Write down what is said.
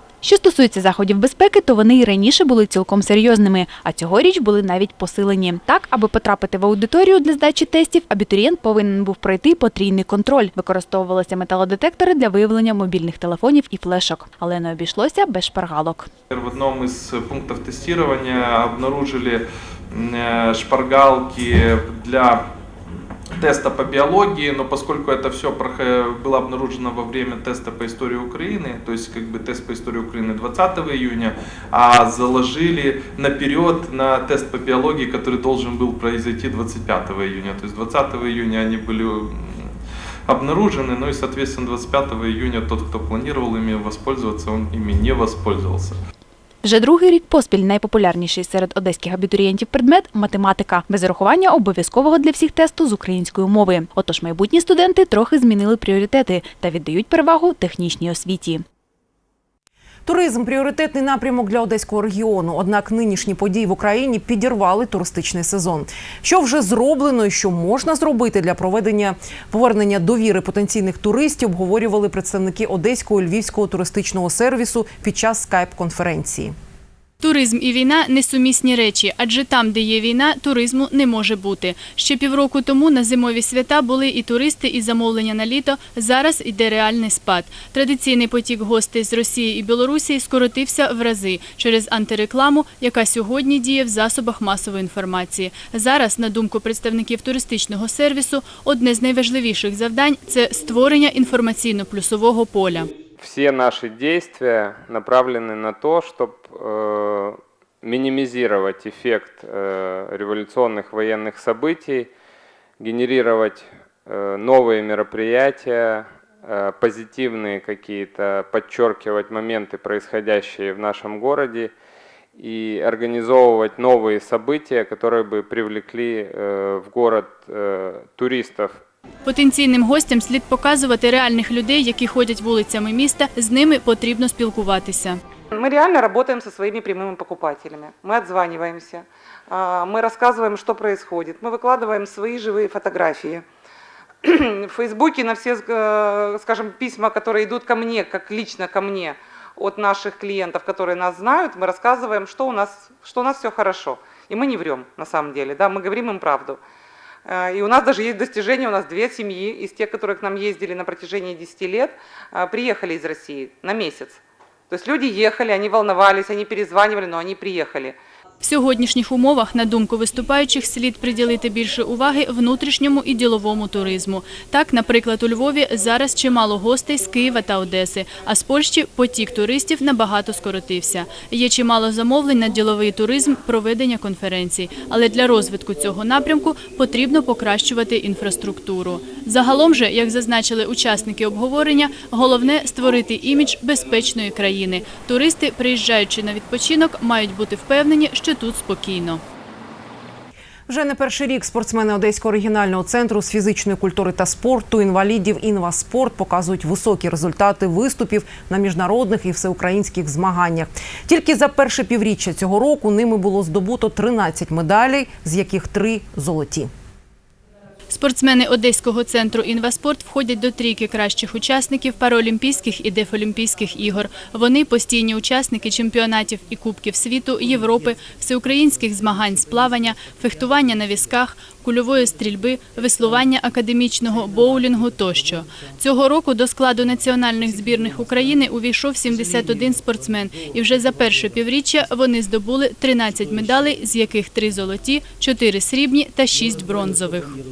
Що стосується заходів безпеки, то вони і раніше були цілком серйозними, а цьогоріч були навіть посилені. Так, аби потрапити в аудиторію для здачі тестів, абітурієнт повинен був пройти потрійний контроль. Використовувалися металодетектори для виявлення мобільних телефонів і флешок, але не обійшлося без шпаргалок. В одном из пунктов тестирования обнаружили э, шпаргалки для теста по биологии, но поскольку это все было обнаружено во время теста по истории Украины, то есть как бы тест по истории Украины 20 июня, а заложили наперед на тест по биологии, который должен был произойти 25 июня. То есть 20 июня они были обнаружены, ну и, соответственно, 25 июня тот, кто планировал ими воспользоваться, он ими не воспользовался. Вже другий рік поспіль найпопулярніший серед одеських абітурієнтів предмет математика, без урахування обов'язкового для всіх тесту з української мови. Отож, майбутні студенти трохи змінили пріоритети та віддають перевагу технічній освіті. Туризм пріоритетний напрямок для одеського регіону. Однак нинішні події в Україні підірвали туристичний сезон. Що вже зроблено і що можна зробити для проведення повернення довіри потенційних туристів, обговорювали представники одеського і львівського туристичного сервісу під час скайп-конференції. Туризм і війна несумісні речі, адже там, де є війна, туризму не може бути. Ще півроку тому на зимові свята були і туристи, і замовлення на літо. Зараз йде реальний спад. Традиційний потік гостей з Росії і Білорусі скоротився в рази через антирекламу, яка сьогодні діє в засобах масової інформації. Зараз, на думку представників туристичного сервісу, одне з найважливіших завдань це створення інформаційно-плюсового поля. Все наши действия направлены на то, чтобы минимизировать эффект э, революционных военных событий, генерировать э, новые мероприятия, э, позитивные какие-то, подчеркивать моменты, происходящие в нашем городе, и организовывать новые события, которые бы привлекли э, в город э, туристов Потенційним гостям слід показувати реальних людей, які ходять вулицями міста. З ними потрібно спілкуватися. Мы реально работаем со своими прямыми покупателями. Мы отзваниваемся, мы рассказываем, что происходит, мы выкладываем свои живые фотографии. В Фейсбуке на все, скажем, письма, которые идут ко мне, как лично ко мне, от наших клиентов, которые нас знают, мы рассказываем, что у нас, что у нас все хорошо. И мы не врем, на самом деле, да, мы говорим им правду. Э, И у нас даже есть достижения, у нас две семьи из тех, которые к нам ездили на протяжении 10 лет, э, приехали из России на месяц. То есть люди ехали, они волновались, они перезванивали, но они приехали. В сьогоднішніх умовах, на думку виступаючих, слід приділити більше уваги внутрішньому і діловому туризму. Так, наприклад, у Львові зараз чимало гостей з Києва та Одеси, а з Польщі потік туристів набагато скоротився. Є чимало замовлень на діловий туризм, проведення конференцій. Але для розвитку цього напрямку потрібно покращувати інфраструктуру. Загалом же, як зазначили учасники обговорення, головне створити імідж безпечної країни. Туристи, приїжджаючи на відпочинок, мають бути впевнені, що тут спокійно. Вже не перший рік спортсмени Одеського регіонального центру з фізичної культури та спорту інвалідів «Інваспорт» показують високі результати виступів на міжнародних і всеукраїнських змаганнях. Тільки за перше півріччя цього року ними було здобуто 13 медалей, з яких три золоті. Спортсмени Одеського центру «Інваспорт» входять до трійки кращих учасників параолімпійських і дефолімпійських ігор. Вони постійні учасники чемпіонатів і кубків світу, Європи, всеукраїнських змагань з плавання, фехтування на візках, кульової стрільби, веслування академічного, боулінгу тощо цього року до складу національних збірних України увійшов 71 спортсмен, і вже за перше півріччя вони здобули 13 медалей, з яких 3 золоті, 4 срібні та 6 бронзових.